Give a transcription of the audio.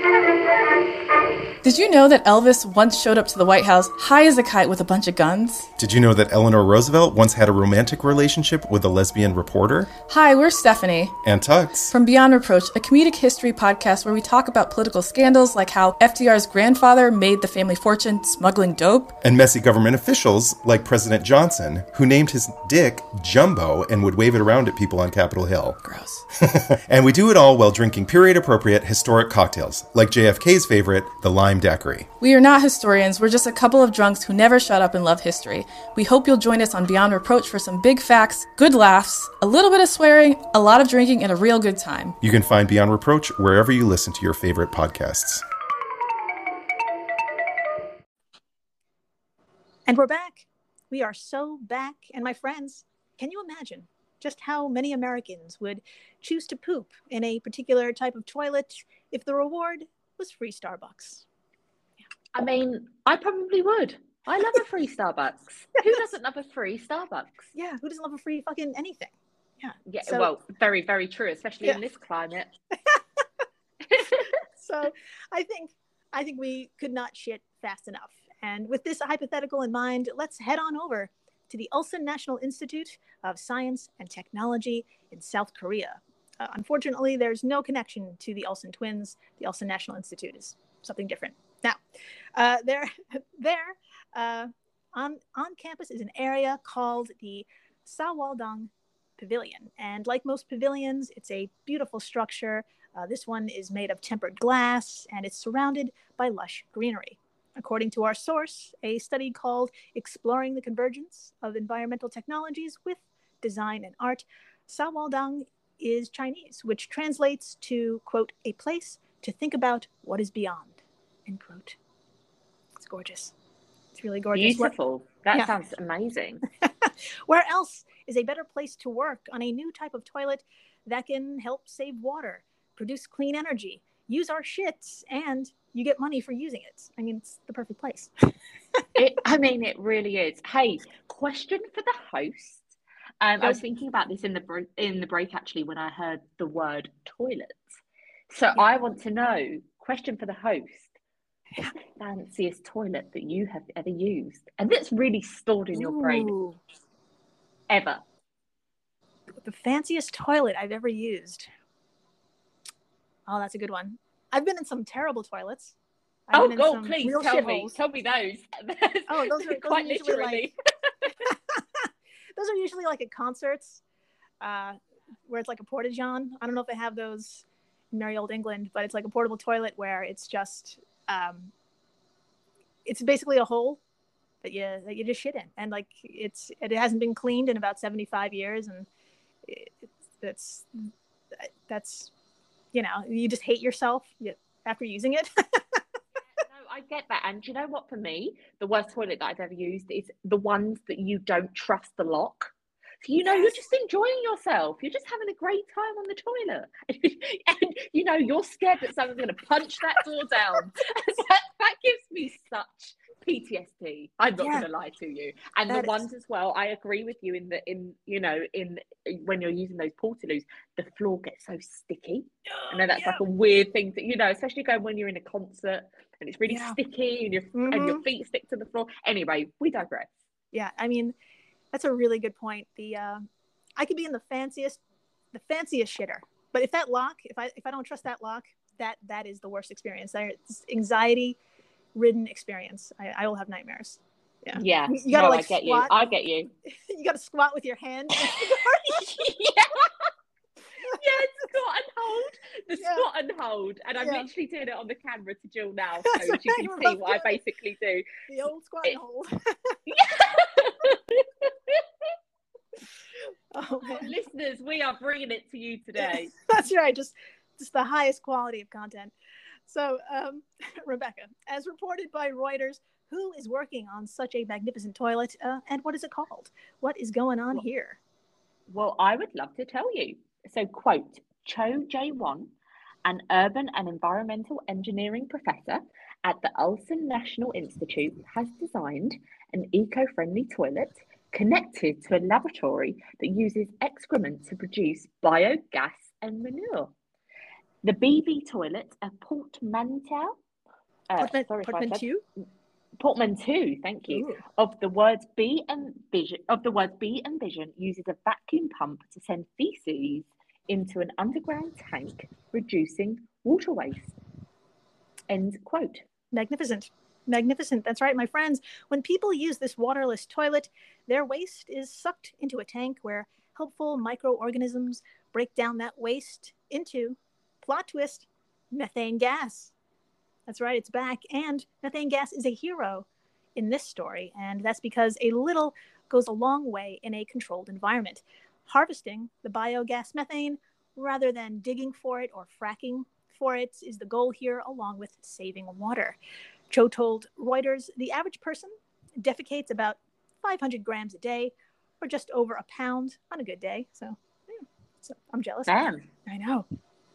did you know that Elvis once showed up to the White House high as a kite with a bunch of guns? Did you know that Eleanor Roosevelt once had a romantic relationship with a lesbian reporter? Hi, we're Stephanie. And Tux. From Beyond Reproach, a comedic history podcast where we talk about political scandals like how FDR's grandfather made the family fortune smuggling dope. And messy government officials like President Johnson, who named his dick Jumbo and would wave it around at people on Capitol Hill. Gross. and we do it all while drinking period appropriate historic cocktails, like JFK's favorite, the Lime Daiquiri. We are not historians, we're just a couple of drunks who never shut up and love history. We hope you'll join us on Beyond Reproach for some big facts, good laughs, a little bit of swearing, a lot of drinking, and a real good time. You can find Beyond Reproach wherever you listen to your favorite podcasts. And we're back. We are so back. And my friends, can you imagine just how many Americans would choose to poop in a particular type of toilet if the reward was free Starbucks. I mean, I probably would. I love a free Starbucks. Who doesn't love a free Starbucks? Yeah, who doesn't love a free fucking anything? Yeah. Yeah, So- well, very, very true, especially Yeah. in this climate. so I think I think we could not shit fast enough. And with this hypothetical in mind, let's head on over to the Ulsan National Institute of Science and Technology in South Korea. Uh, unfortunately, there's no connection to the Ulsan twins. The Ulsan National Institute is something different. Now, uh, there, there uh, on on campus is an area called the Sawaldong Pavilion, and like most pavilions, it's a beautiful structure uh, this one is made of tempered glass and it's surrounded by lush greenery. According to our source, a study called Exploring the Convergence of Environmental Technologies with Design and Art, Sawaldang is Chinese, which translates to, quote, a place to think about what is beyond, end quote. It's gorgeous. It's really gorgeous. Where- Beautiful. That Yeah. sounds amazing. Where else is a better place to work on a new type of toilet that can help save water, produce clean energy, use our shits, and you get money for using it? I mean, it's the perfect place. It, I mean, it really is. Hey, question for the host. Um, I was thinking about this in the bro- in the break actually when I heard the word toilet. So Yeah. I want to know. Question for the host: What's the fanciest toilet that you have ever used, and that's really stored in your brain ever? the fanciest toilet I've ever used. Oh, that's a good one. I've been in some terrible toilets. I've Oh, been in God, some please tell me. Tell me those. Oh, those are- those are quite like- literally. those are usually like at concerts uh, where it's like a porta john i don't know if they have those in merry old england but it's like a portable toilet where it's just um, it's basically a hole that you that you just shit in and like it's it hasn't been cleaned in about 75 years and it, it's that's you know you just hate yourself after using it No, I get that. And you know what? For me, the worst toilet that I've ever used is the ones that you don't trust the lock. So you know you're just enjoying yourself. You're just having a great time on the toilet, and you know you're scared that someone's going to punch that door down. that, that gives me such PTSD. I'm not Yeah. going to lie to you. And That the is- ones as well. I agree with you in the in you know in when you're using those portaloos, the floor gets so sticky. I know that's Yeah. like a weird thing to you know, especially going when you're in a concert and it's really Yeah. sticky and your and your Mhm. feet stick to the floor. Anyway, we digress. yeah i mean that's a really good point the uh i could be in the fanciest the fanciest shitter but if that lock if i if i don't trust that lock that that is the worst experience there it's anxiety ridden experience I, I will have nightmares yeah Yeah, You- you gotta, no, like, I get squat. you. I get you. you got to squat with your hand yeah. Yeah, squat and hold. The Yeah. squat and hold. And I'm Yeah. literally doing it on the camera to Jill now. So she can see what I basically do. the old squat It- and hold oh man Listeners, we are bringing it to you today. That's right. Just just the highest quality of content. So, um, Rebecca, as reported by Reuters, who is working on such a magnificent toilet, uh, and what is it called? What is going on Well- here? Well, I would love to tell you. So, quote Cho Jae Won, an urban and environmental engineering professor at the Ulsan National Institute, has designed an eco friendly toilet connected to a laboratory that uses excrement to produce biogas and manure. The BB toilet, a portmanteau, uh, Portman- sorry if I said- portmanteau? portmanteau, thank you, Ooh. of the words B and vision of the words B and vision uses a vacuum pump to send feces into an underground tank, reducing water waste. End quote. Magnificent. Magnificent. That's right, my friends. When people use this waterless toilet, their waste is sucked into a tank where helpful microorganisms break down that waste into, plot twist, methane gas. That's right, it's back. And methane gas is a hero in this story. And that's because a little goes a long way in a controlled environment. Harvesting the biogas methane rather than digging for it or fracking for it is the goal here, along with saving water. Cho told Reuters the average person defecates about 500 grams a day, or just over a pound on a good day. So, yeah, so I'm jealous. Damn. I know.